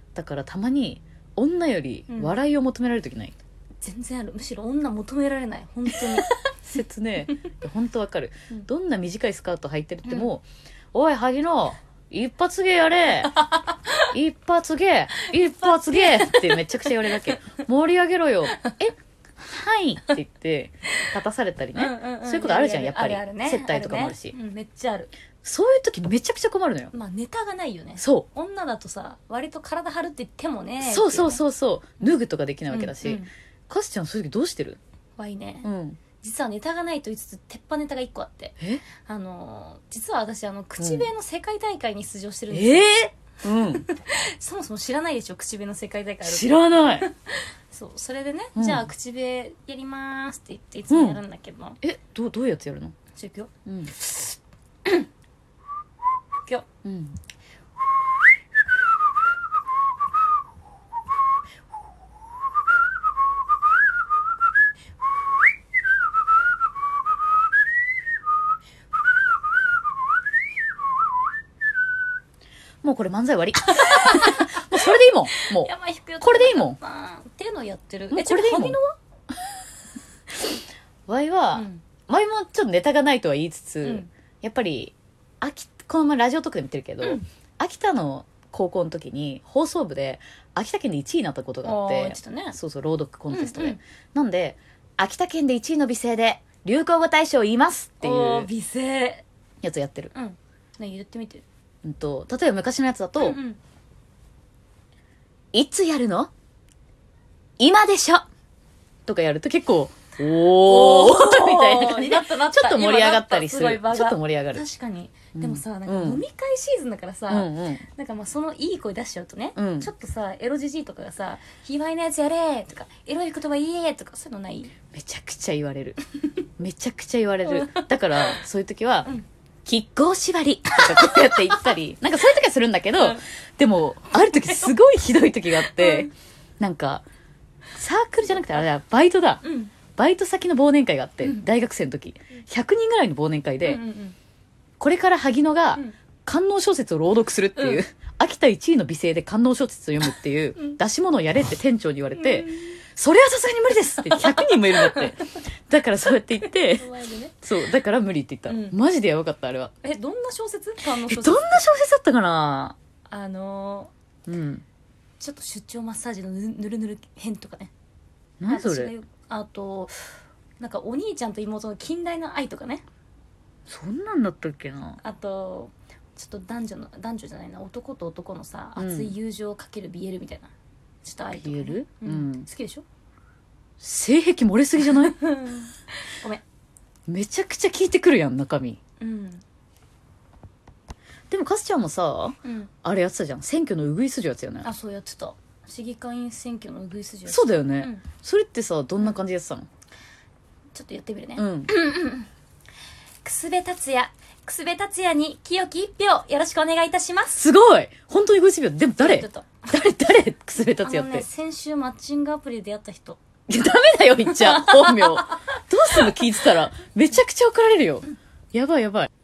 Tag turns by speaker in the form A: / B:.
A: だからたまに、女より
B: うん
A: 笑いを求められるときない。
B: 全然ある。むしろ女求められない。本当に。
A: 説 ね本当わかる
B: うん
A: どんな短いスカート履いてるっても、おい萩野一発芸 やれ一発芸一発芸ってめちゃくちゃ言われるわけ盛り上げろよえはいって言って立たされたりね、
B: ん
A: そういうことあるじゃんやっぱり
B: あるあるね
A: 接待とかもあるし
B: ねうん、めっちゃある。
A: そういう時めちゃくちゃ困るのよ
B: まあネタがないよね。
A: そ
B: 女だとさ、割と体張るって言っても
A: う、
B: ね。
A: そうそう
B: う
A: そうそう脱ぐとかできないわけだし、
B: うんうん
A: カスちゃんそういう時どうしてる
B: ワイね
A: う。ん
B: 実はネタがないと言いつつ、鉄板ネタが一個あって。
A: え
B: あのー、実は私、あの、口笛の世界大会に出場してるんですよ。
A: えー、 うん
B: そもそも知らないでしょ、口笛の世界大会あるって
A: 知らない
B: そうそれでね、
A: うん
B: じゃあ口笛やりまーすって言っていつもやるんだけど、ちょ
A: えどうどういうやつやるの
B: いくよ
A: うん
B: いくよ
A: うんもうこれ漫才終 わり。もうそれでいいもん。も
B: やばい引くよ
A: これでいいもん
B: あーっていうのをやってる
A: もう
B: えちょっ
A: これでい
B: と
A: いもん
B: 萩野は
A: う、ワイは、
B: うん
A: ワイもちょっとネタがないとは言いつつ、
B: うん
A: やっぱり、秋、この前ラジオトークでも言ってるけど、
B: うん
A: 秋田の高校の時に放送部で秋田県で1位になったことがあっ
B: お
A: て
B: ー、ちょっとね
A: そうそう朗読コンテストで、
B: うんうん
A: なんで秋田県で1位の美声で流行語大賞言いますってい
B: おー
A: う
B: 美声
A: やつをやってる、
B: うんね言ってみて
A: うん、と例えば昔のやつだと「
B: うんうん
A: いつやるの今でしょ!」とかやると結構「おお!」
B: ー
A: みたいな感じで
B: なったなった
A: ちょっと盛り上がったりす
B: 今
A: る
B: なった
A: ち
B: すごい場が
A: ょっと盛り上がる
B: 確かに、
A: うん
B: でもさなんか
A: うん
B: 飲み会シーズンだからさ、
A: うんうん
B: なんかまあそのいい声出しちゃうとね、
A: うん
B: ちょっとさエロじじいとかがさ「卑猥なやつやれ!」とか「エロい言葉言え!」とかそういうのない
A: めちゃくちゃ言わ れるめちゃくちゃ言われるだからそういう時は
B: うん
A: 「亀甲縛り」とかこうやって言っ たりなんかそういう時はするんだけど、
B: うん
A: でもある時すごいひどい時があって、
B: う
A: なんかサークルじゃなくてあれだバイトだ
B: うん
A: バイト先の忘年会があって、
B: うん
A: 大学生の時100人ぐらいの忘年会で、
B: うんうんうん
A: これから萩野が
B: うん
A: 観音小説を朗読するっていう、
B: うん
A: 秋田1位の美声で観音小説を読むっていう、
B: うん
A: 出し物をやれって店長に言われて、
B: うん
A: それはさすがに無理 ですって100人もいるんだって。だからそうやって言って、
B: お前でね
A: そう、だから無理って言った。
B: うん
A: マジでやばかった、あれは。
B: えどんな小説観音
A: え、
B: 小
A: ど
B: 説
A: んな小説だったかな
B: あの
A: うん。
B: ーちょっと出張マッサージのぬぬるぬる編とかね
A: 何そ
B: 私が
A: れ
B: よあとなんかお兄ちゃんと妹の近代の愛とかね
A: そんなんだったっけな
B: あとちょっと男女の男女じゃないな男と男のさ
A: うん
B: 熱い友情をかける BL みたいなちょっと愛とか、ね、
A: BL？
B: うん
A: うん
B: 好きで しょ
A: 性癖漏れすぎじゃない
B: ごめん
A: めちゃくちゃ聞いてくるやん、中身。
B: うん
A: でも、かすちゃんもさ、
B: うん
A: あれやってたじゃん。選挙のうぐいすじやつよね。
B: あそうやってた市議会員選挙のうぐいすじを
A: そうだよ
B: う
A: ね、
B: ん、
A: それってさ、どんな感じでやってたの
B: ちょっとやってみるね、
A: うん。
B: 楠部達也楠部達也に清き一票よろしくお願いいたします
A: すごい本当にうぐいすじやでも誰
B: ちょっと
A: 誰誰くすべたつ
B: あ
A: や
B: の
A: って。
B: ね先週マッチングアプリで出会った人
A: い や、ダメだよ、言っちゃ。本名。どうすんの聞いてたら、めちゃくちゃ怒られるよ。やばいやばい。